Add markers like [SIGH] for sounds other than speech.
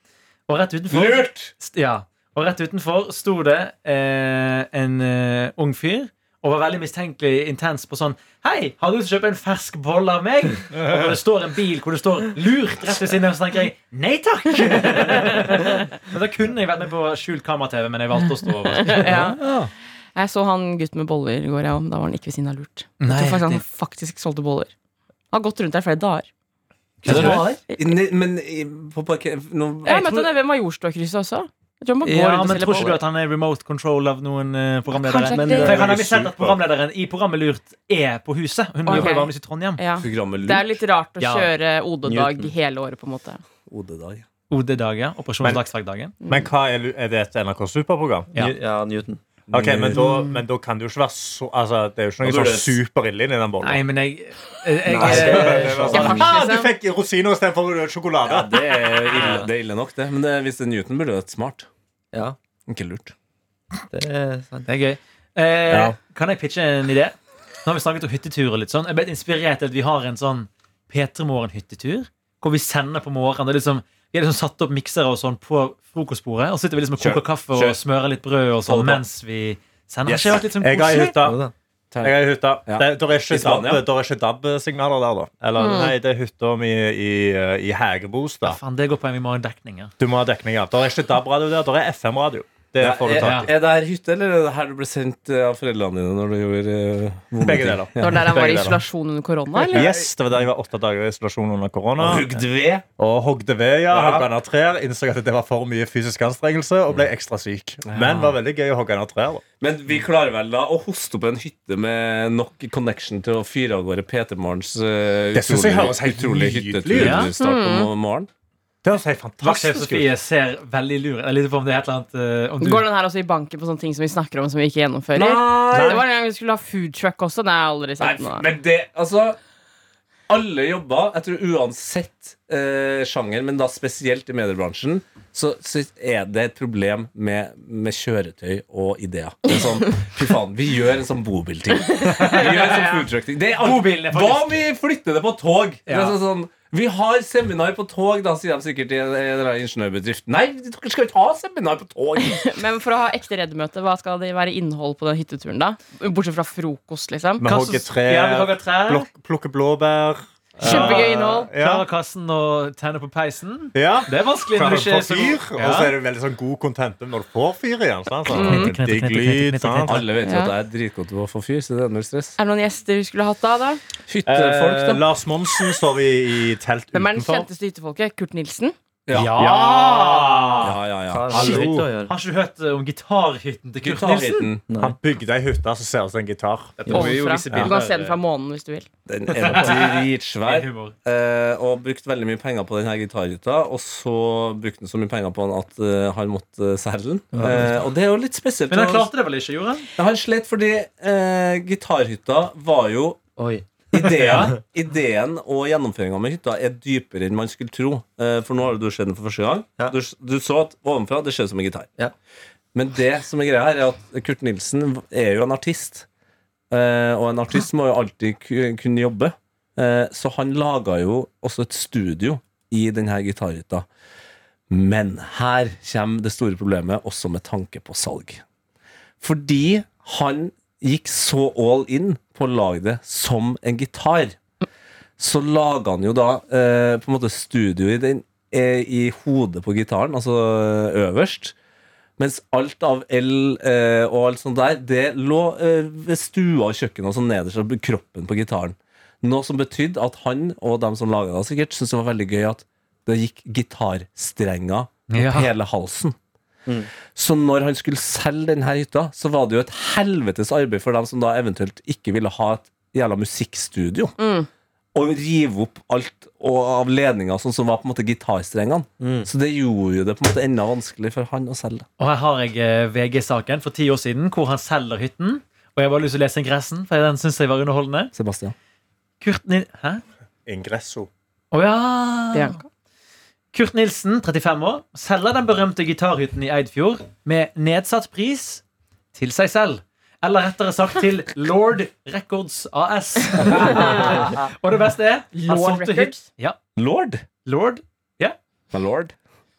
Og rett utenfor Lurt! St- Ja. Og rett utenfor sto det eh, en eh, ung fyr og var veldig mistenkelig intens på sånn Hei, har du lyst til å kjøpe en fersk bolle av [LAUGHS] meg? Og når det står en bil hvor det står 'lurt' rett ved siden av, så tenker jeg nei [LAUGHS] takk. men da kunne jeg vært med på skjult kamera-TV, men jeg valgte å stå over. Ja. Jeg så han gutten med boller i går, jeg òg. Da var han ikke ved siden av lurt. Nei, jeg tror faktisk det- han faktisk solgte boller. Han har gått rundt der flere dager. Ne, men i- på parker... Nå, Jeg, møtte han ved Majorstua-krysset også. Jeg tror han bare går Ja, rundt og men selger tror ikke du boller. at han er remote control av noen eh, Kanskje programledere? Men- For jeg kan det er nemlig sett at super. programlederen i programmet Lurt er på huset. Hun bor Ok. okay. vanligvis i Trondheim. Ja. Programmet Det er jo litt rart å Ja. kjøre OD-dag Newton. hele året, på en måte. Odedag. OD-dagen. Operasjonsdagsfagdagen. Men hva er, lu- er det et NRK Superprogram? Ja. New- Ja, Newton. Ok, men da, men da kan det jo ikke være så altså, Det er jo ikke Da noe blir sånn det- superild inni den Nei, bollen. men jeg, jeg, jeg, eh, Det [LAUGHS] var Jeg har sånn, ikke ah, du liksom- fikk rosiner istedenfor sjokolade! Ja, det er ille, det er ille nok, det. Men det, hvis det er Newton, burde det vært smart. Ja, Ikke lurt. det er sant. Det er gøy. Eh, Ja. Kan jeg pitche en idé? Nå har vi snakket om hytteturer litt sånn. Jeg ble inspirert til at vi har en sånn P3morgen-hyttetur. Hvor vi sender på morgenen. Det er liksom, vi har liksom satt opp miksere og sånn på frokostbordet. Og så sitter vi liksom og Kjør. koker kaffe og Kjør. smører litt brød og sånn Hold på. mens vi sender. Har ikke Yes. det vært litt sånn Jeg har ei koselig? hytte. Jo da. Jeg er i hytta. Ja. Det, der er ikke I Spania. DAB- der er ikke DAB-signaler der, da. Eller Mm. nei, det er hytta mi i, i Hægebostad. Faen, det går på en vi må ha dekning her. Du må ha dekning av. Der er ikke DAB-radio der, der er FM-radio. Det Ja, får du er, tak i. er det her hytte, eller er det her du ble sendt eh, av foreldrene dine når du gjorde eh, vonde Begge ting? deler. Det var der han var i Begge deler. isolasjon under korona, eller? Yes, det var der jeg var åtte dager i isolasjon under korona. [LAUGHS] Hugd ved. Og hogde ved, ja. Hogde ned trær. Innså at det var for mye fysisk anstrengelse og ble ekstra syk. Men det var veldig gøy å hogge ned trær. da Men vi klarer vel da å hoste opp en hytte med nok connection til å fyre av gårde PT-morgens uh, Det synes jeg høres helt utrolig nydelig ut. hyttetur Ja. du starter på mo- morgenen. Det høres helt Vaktsjef fantastisk ut. Sofie ser veldig lur ut. Jeg lurer på om det er et eller annet eh, om du, Går den her også i banken på sånne ting som vi snakker om, som vi ikke gjennomfører? Nei. Det var en gang vi skulle ha food truck også. Nei, jeg har aldri sett Nei, noe. men det, altså Alle jobber, jeg tror uansett eh, sjanger, men da spesielt i mediebransjen, så, så er det et problem med, med kjøretøy og ideer. Det er [LAUGHS] sånn, fy faen, vi gjør en sånn bobilting. Vi gjør en sånn foodtruck-ting. Det er alt- Bobilen er faktisk- Hva om vi flytter det på tog? Det er Ja. sånn, sånn, vi har seminar på tog, da sier de sikkert i en, i en eller annen ingeniørbedrift. Nei, dere skal ikke ha seminar på [LAUGHS] tog! Men for å ha ekte reddemøte, hva skal det være innhold på den hytteturen, da? Bortsett fra frokost, liksom. Vi Hva hogger som- Ja, vi trær, hogger trær. pluk plukker blåbær. eh, Ah. Kjempegøy innhold. Ja. Klarer kassen og tenner på peisen. ja. Det er vanskelig Kan når du du ikke få er så fyr, god. og så Ja. er det veldig sånn god kontentum når du får fyr igjen. Sant? Mm. Sånn, Digg lyd. sant? Alle vet jo Ja. at jeg er dritgod til å få fyr, så det er null stress. Er det noen gjester vi skulle hatt da? da? Hyttefolk, da. Eh, Lars Monsen står vi i telt Hvem er den utenfor. kjenteste hyttefolket? Kurt Nilsen? Ja! Ah! Ja, ja, ja. Hva har det Hallo. med hytta å gjøre? Har ikke du hørt eh, om gitarhytten til Kurt Nilsen? Gitarhytten. Nei. Han bygde ei hytte som ser ut som en gitar. Ovenfra. bilder. Du kan se den fra månen hvis du vil. Den er dritsvær. Humor. eh, og brukt veldig mye penger på denne gitarhytta. Og så brukte han så mye penger på den at eh, han måtte selge den. Eh, og det er jo litt spesielt. Men han klarte det vel ikke, gjorde han? Han slet fordi eh, gitarhytta var jo Oi. [LAUGHS] Ideen, ideen og gjennomføringa med hytta er dypere enn man skulle tro. Eh, For nå har du sett den for første gang. Ja. Du, du så at ovenfra det ser ut som en gitar. Ja. Men det som er greia her, er at Kurt Nilsen er jo en artist. Eh, Og en artist må jo alltid ku- kunne jobbe. Eh, Så han laga jo også et studio i denne gitarhytta. Men her kommer det store problemet, også med tanke på salg. Fordi han gikk så all in på å lage det som en gitar. Så laga han jo da eh, på en måte studio i, den, eh, i hodet på gitaren, altså eh, øverst. Mens alt av el eh, og alt sånt der, det lå eh, ved stua og kjøkkenet og sånn nederst og kroppen på gitaren. Noe som betydde at han og dem som laga det, sikkert syntes det var veldig gøy at det gikk gitarstrenger Ja. opp hele halsen. Så når han skulle selge denne hytta, så var det jo et helvetes arbeid for dem som da eventuelt ikke ville ha et jævla musikkstudio. Og rive opp alt og av ledninga, sånn som var på en måte gitarstrengene. Så det gjorde jo det på en måte enda vanskelig for han å selge. Og her har jeg eh, VG-saken for ti år siden, hvor han selger hytten. Og jeg har bare lyst til å lese ingressen, for den syns jeg var underholdende. Sebastian. Kurt Nil Hæ? Ingresso. Å ja! Bianca. Kurt Nilsen, 35 år, selger den berømte gitarhytten i Eidfjord med nedsatt pris til seg selv. Eller rettere sagt til Lord Records AS. Mm. [LAUGHS] og det beste er han Lord solgte Records? hyt- Ja, Lord. Lord. Men Lord.